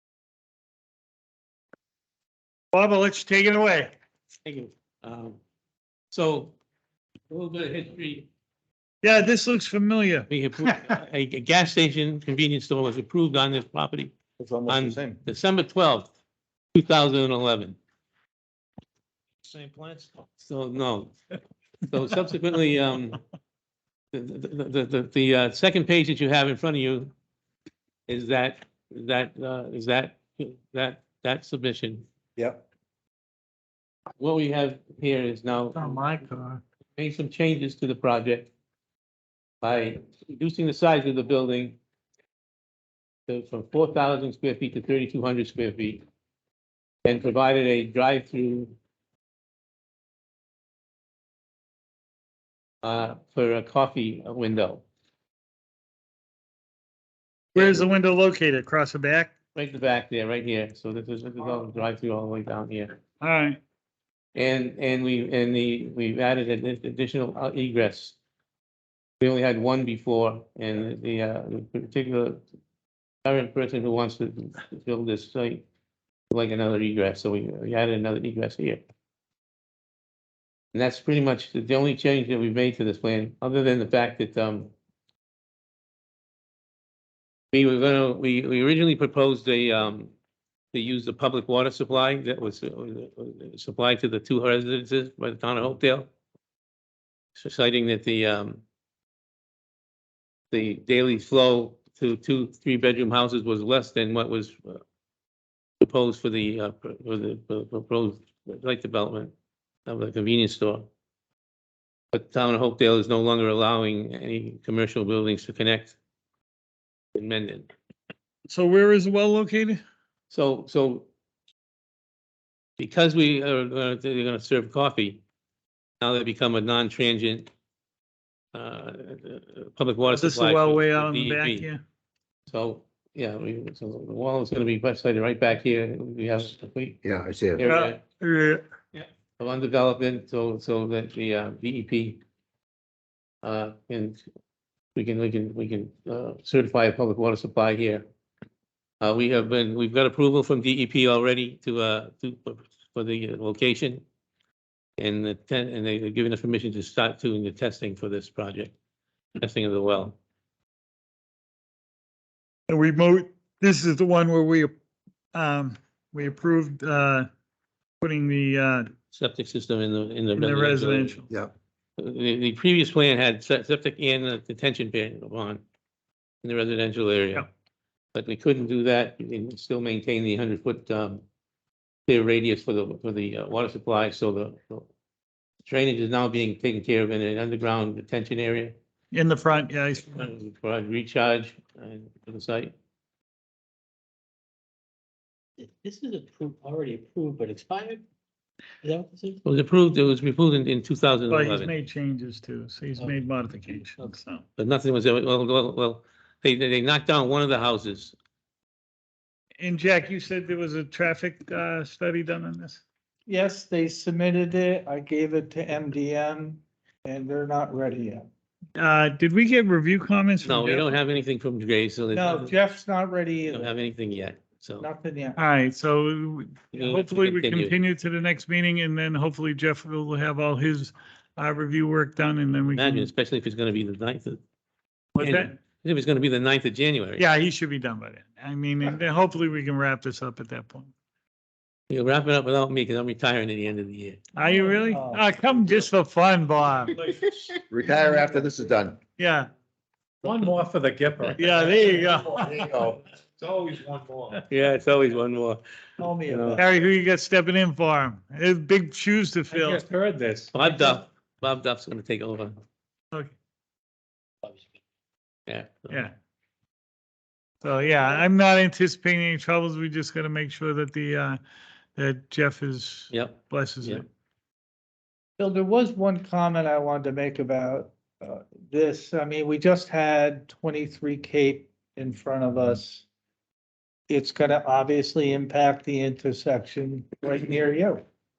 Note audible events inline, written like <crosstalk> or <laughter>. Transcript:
Bob, I'll let you take it away. Thank you. Um, so a little bit of history. Yeah, this looks familiar. We have, a, a gas station convenience store was approved on this property It's almost on the same. December twelfth, two thousand and eleven. Same plants? So, no. So subsequently, um, the, the, the, the, the, uh, second page that you have in front of you is that, that, uh, is that, that, that submission. Yep. What we have here is now my car. made some changes to the project by reducing the size of the building to- from four thousand square feet to thirty-two hundred square feet and provided a drive-through uh, for a coffee window, Where's the window located? Across the back? right in the back there, right here. So this is, this is all drive-through all the way down here. All right, And, and we, and the, we've added an additional uh, egress. We only had one before, and the, uh, the particular current person who wants to build this site, would like another egress, so we, we added another egress here. And that's pretty much the the only change that we've made to this plan, other than the fact that, um, we were gonna, we, we originally proposed a, um, to use the public water supply that was uh, uh, supplied to the two residences by the town of Hopedale. So Citing that the, um, the daily flow to two, three-bedroom houses was less than what was uh, proposed for the, uh, pro- for the pro- proposed light development of the convenience store. But town of Hopedale is no longer allowing any commercial buildings to connect in Mendon. so where is the well located? So, so because we are, gonna- they're gonna serve coffee, now they become a non-transient uh, uh, public water Is this supply. the well for- way for out on the back DEP. here? So, yeah, we, so the wall is gonna be sited right back here. We have a complete Yeah, I see it. area Yeah. of undevelopment, so, so that the uh, DEP uh, and we can, we can, we can uh, certify a public water supply here. Uh, we have been, we've got approval from DEP already to, uh, to, for the uh, location. And the ten, and they've given us permission to start doing the testing for this project, testing of the well. The remote, this is the one where we, um, we approved, uh, putting the, uh, Septic system in the, in the. in the residential. The, the previous plan had se- septic and a detention pond in the residential Yeah. area. But we couldn't do that and still maintain the hundred foot, um, clear radius for the, for the uh, water supply, so the the drainage is now being taken care of in an underground detention area, In the front, yeah. he's- uh, for a recharge and for the site. This is approved, already approved, but expired? Is that what this is? It was approved, it was approved in, in two thousand But and he's eleven, made changes too, so he's made modifications, so. but nothing was, ever- well, well, well, they, they they knocked down one of the houses. And Jack, you said there was a traffic, uh, study done on this? Yes, they submitted it. I gave it to MDM and they're not ready yet. Uh, did we get review comments? from No, we Jeff? don't have anything from Gray, so. they- No, Jeff's not We ready don't either. have anything yet, so. Nothing yet. All right, so you know, hopefully we continue. continue to the next meeting and then hopefully Jeff will have all his, uh, review work done and then we Imagine, can. especially if it's gonna be the ninth of, What's that? if it's gonna be the ninth of January. Yeah, he should be done by then. I mean, and then hopefully we can wrap this up at that point. You'll wrap it up without me, because I'm retiring at the end of the year. Are you really? Oh. Uh, come just for fun, Bob. Retire after this is done. Yeah, <laughs> One more for the Gipper. yeah, there you <laughs> go. go. It's always one more. Yeah, it's always one more. Tell me You know, about it. Harry, who you got stepping in for him? It's big shoes to I fill. just heard this. Bob Duff, Bob Duff's gonna take over, Okay, yeah. Yeah. So, yeah, I'm not anticipating any troubles. We just gotta make sure that the, uh, that Jeff is, Yep, blesses Yeah. it. Bill, there was one comment I wanted to make about uh, this. I mean, we just had twenty-three Cape in front of us. It's gonna obviously impact the intersection right near you.